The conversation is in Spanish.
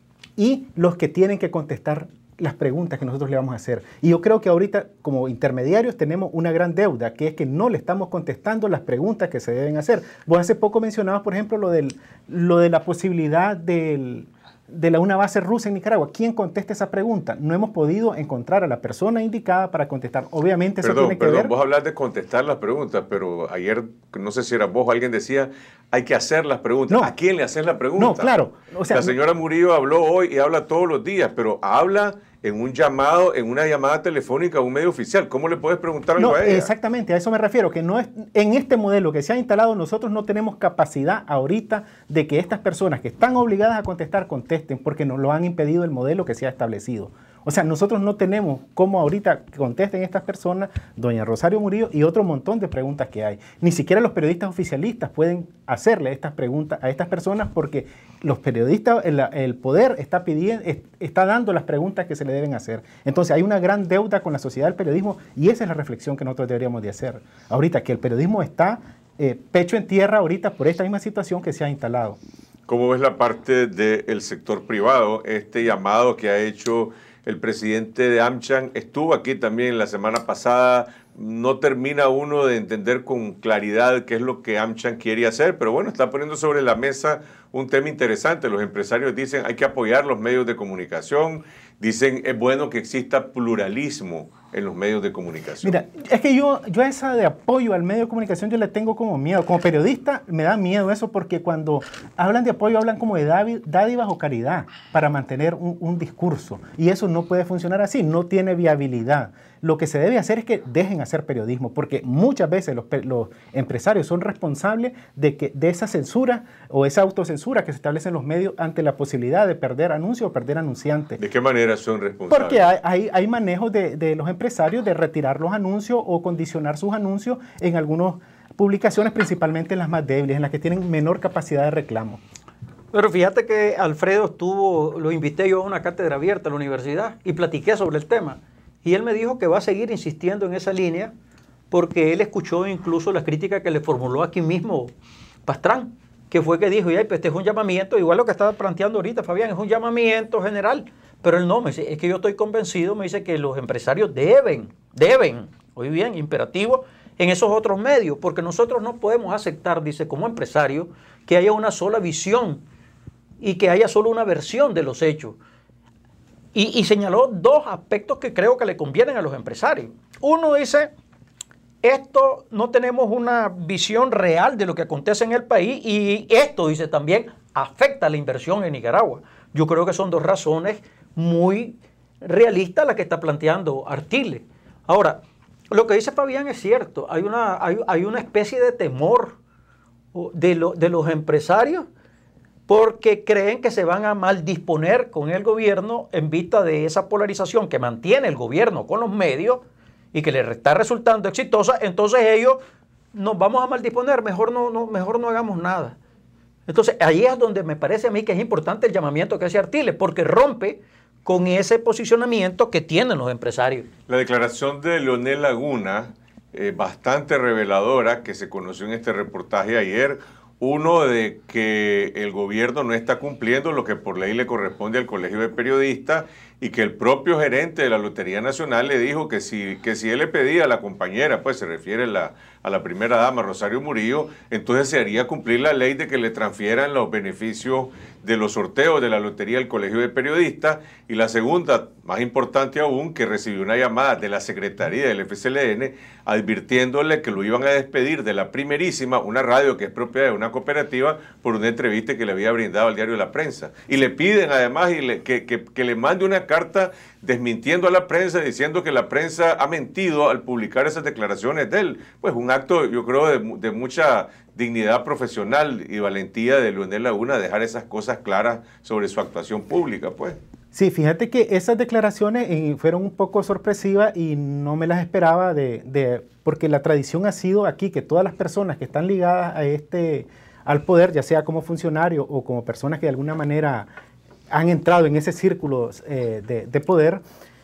y los que tienen que contestar las preguntas que nosotros le vamos a hacer. Y yo creo que ahorita como intermediarios tenemos una gran deuda, que es que no le estamos contestando las preguntas que se deben hacer. Vos hace poco mencionabas, por ejemplo, lo, del, lo de la posibilidad del, de la, una base rusa en Nicaragua. ¿Quién contesta esa pregunta? No hemos podido encontrar a la persona indicada para contestar. Obviamente eso tiene que perdón, ver... vos hablas de contestar las preguntas, pero ayer, no sé si era vos o alguien decía, hay que hacer las preguntas. ¿A quién le haces la pregunta? No, claro. la señora Murillo habló hoy y habla todos los días, pero habla en un llamado, en una llamada telefónica a un medio oficial. ¿Cómo le puedes preguntar algo no, a ella? Exactamente, a eso me refiero, que no es, en este modelo que se ha instalado nosotros no tenemos capacidad ahorita de que estas personas que están obligadas a contestar contesten porque nos lo han impedido el modelo que se ha establecido. O sea, nosotros no tenemos cómo ahorita contesten estas personas, doña Rosario Murillo y otro montón de preguntas que hay. Ni siquiera los periodistas oficialistas pueden hacerle estas preguntas a estas personas porque los periodistas, el, poder está pidiendo, está dando las preguntas que se le deben hacer. Entonces hay una gran deuda con la sociedad del periodismo y esa es la reflexión que nosotros deberíamos de hacer. Ahorita que el periodismo está eh, pecho en tierra ahorita por esta misma situación que se ha instalado. ¿Cómo ves la parte del sector privado, este llamado que ha hecho el presidente de AmCham estuvo aquí también la semana pasada. No termina uno de entender con claridad qué es lo que AmCham quiere hacer, pero bueno, está poniendo sobre la mesa un tema interesante. Los empresarios dicen hay que apoyar los medios de comunicación, dicen es bueno que exista pluralismo en los medios de comunicación. Mira, es que yo, yo esa de apoyo al medio de comunicación yo le tengo como miedo. Como periodista me da miedo eso porque cuando hablan de apoyo hablan como de dádivas o caridad para mantener un, un discurso. Y eso no puede funcionar así, no tiene viabilidad. Lo que se debe hacer es que dejen hacer periodismo, porque muchas veces los, los, empresarios son responsables de, que, de esa censura o esa autocensura que se establece en los medios ante la posibilidad de perder anuncios o perder anunciantes. ¿De qué manera son responsables? Porque hay, hay, hay manejos de, de los empresarios de retirar los anuncios o condicionar sus anuncios en algunas publicaciones, principalmente en las más débiles, en las que tienen menor capacidad de reclamo. Pero fíjate que Alfredo estuvo, lo invité yo a una cátedra abierta a la universidad y platiqué sobre el tema. Y él me dijo que va a seguir insistiendo en esa línea porque él escuchó incluso las críticas que le formuló aquí mismo Pastrán, que fue que dijo, ya, pues este es un llamamiento, igual lo que estaba planteando ahorita Fabián, es un llamamiento general. Pero él no, me dice, es que yo estoy convencido, me dice que los empresarios deben, deben, hoy bien, imperativo, en esos otros medios, porque nosotros no podemos aceptar, dice, como empresario, que haya una sola visión y que haya solo una versión de los hechos. Y, señaló dos aspectos que creo que le convienen a los empresarios. Uno dice, esto no tenemos una visión real de lo que acontece en el país y esto, dice también, afecta la inversión en Nicaragua. Yo creo que son dos razones muy realistas las que está planteando Artiles. Ahora, lo que dice Fabián es cierto, hay una, hay, una especie de temor de, de los empresarios porque creen que se van a mal disponer con el gobierno en vista de esa polarización que mantiene el gobierno con los medios y que le está resultando exitosa, entonces ellos nos vamos a mal disponer, mejor no, mejor no hagamos nada. Entonces ahí es donde me parece a mí que es importante el llamamiento que hace Artiles, porque rompe con ese posicionamiento que tienen los empresarios. La declaración de Leonel Laguna, eh, bastante reveladora, que se conoció en este reportaje ayer, uno de que el gobierno no está cumpliendo lo que por ley le corresponde al Colegio de Periodistas y que el propio gerente de la Lotería Nacional le dijo que si, que si él le pedía a la compañera, pues se refiere la, a la primera dama, Rosario Murillo, entonces se haría cumplir la ley de que le transfieran los beneficios de los sorteos de la lotería al Colegio de Periodistas. Y la segunda, más importante aún, que recibió una llamada de la Secretaría del FCLN advirtiéndole que lo iban a despedir de la primerísima, una radio que es propiedad de una cooperativa, por una entrevista que le había brindado al diario de la prensa. Y le piden además que, que le mande una carta desmintiendo a la prensa, diciendo que la prensa ha mentido al publicar esas declaraciones de él. Pues un acto, yo creo, de, mucha dignidad profesional y valentía de Leonel Laguna dejar esas cosas claras sobre su actuación pública, pues. Sí, fíjate que esas declaraciones eh, fueron un poco sorpresivas y no me las esperaba de, de, porque la tradición ha sido aquí que todas las personas que están ligadas a este, al poder, ya sea como funcionario o como personas que de alguna manera han entrado en ese círculo eh, de, poder,